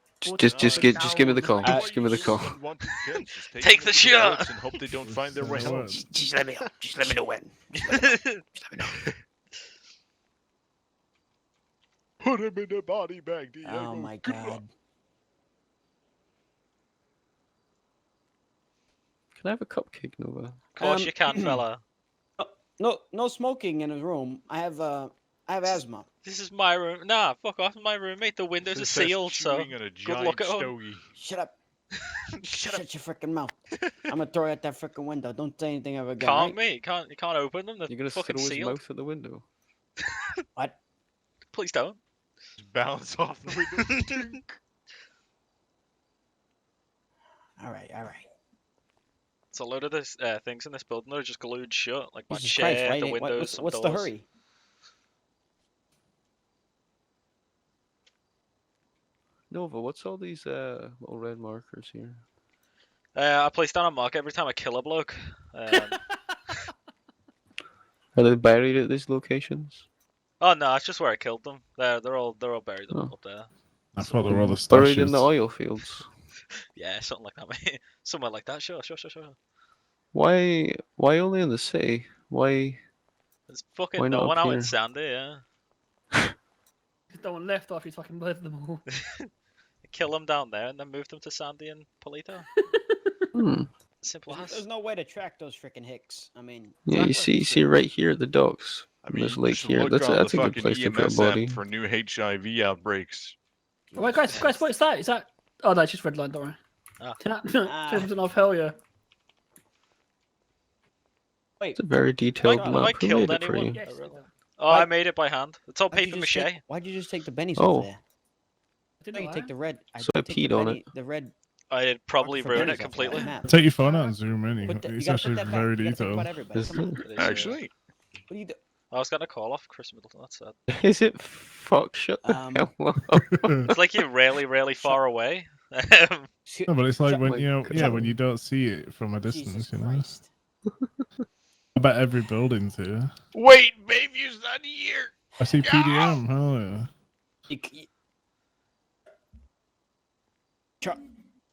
Just, What just, the just, hell gi- is just give me the that call. all Just give me the call. Want to kill, just Take the them into shot! woods And hope they don't find their way It's the out. worst. Just let me know. Just let me know when. Put him in a body bag, Diego. Oh my Good luck. God. Can I have a cupcake, Nova? Of course Um, you can, fella. No, no smoking in his room. I have uh, I have asthma. This is my room. Nah, fuck off. My roommate. The windows are It says sealed, so chewing on a good luck giant at home. stogie. Shut up. Shut Shut your frickin' mouth. I'm gonna throw you out that frickin' window. Don't say anything ever again. can't right? mate. Can't you can't open them? They're You're gonna fucking throw his sealed. mouth at the window. Please don't. Just bounce off the window. Tink. All right, all right. It's a load of this uh, things in this building that are just glued shut, like my Jesus chair, uh, Christ, why the ain't- why- windows, what's, some what's the doors. hurry? Nova, what's all these uh, little red markers here? Uh, I place down a mark every time I kill a bloke. Um, Are they buried at these locations? oh no, it's just where I killed them. They're they're all they're all buried up, Oh. up there. I thought there were other Buried in the stashes. oil fields. Yeah, something like that, mate. Somewhere like that. Sure, sure, sure, sure. Why? Why only in the city? Why? There's fucking Why no not one up out in here? Sandy. Yeah, There's no one left after he's fucking murdered them all. kill them down there and then move them to Sandy and Polito. Hmm. Simple as. There's, there's no way to track those frickin' hicks. I mean, Yeah, you see, you see right here at the docks. I And there's you lake should here. look That's a- on the that's a good fucking place to put a EMS app body. For new HIV outbreaks. Wait, guys, guys, what is that? Is that? Oh no, it's just red line. Don't worry. Ah. Ah. Ah. off. Hell yeah. wait. It's a very detailed have I map. Who killed made it for anyone? you? Yes. really? I did Oh, I Why- made it by hand. It's all why'd you paper just take- mache. why'd you just take the bennies Oh. off there? I know thought you that. take the red. I So I did take the peed on it. benny- The red. I'd probably fucking ruin bennies it off that completely. map. Take your phone out and zoom in. Put the- you It's gotta put actually that back. very You gotta think about detailed. everybody. Is Come on. it, It is, yeah. Actually, What are you do? I was gonna call off Chris Middleton. That's sad. is it fuck shut the Um, hell up? no, It's like you're really, really far away. Um, Shit, but it's like shut- when Like, you know, yeah, when you don't see it from a Jesus distance, you know. Christ. I bet every building's here. wait, baby's not here. I see PDM. Hell yeah. You c- you- no,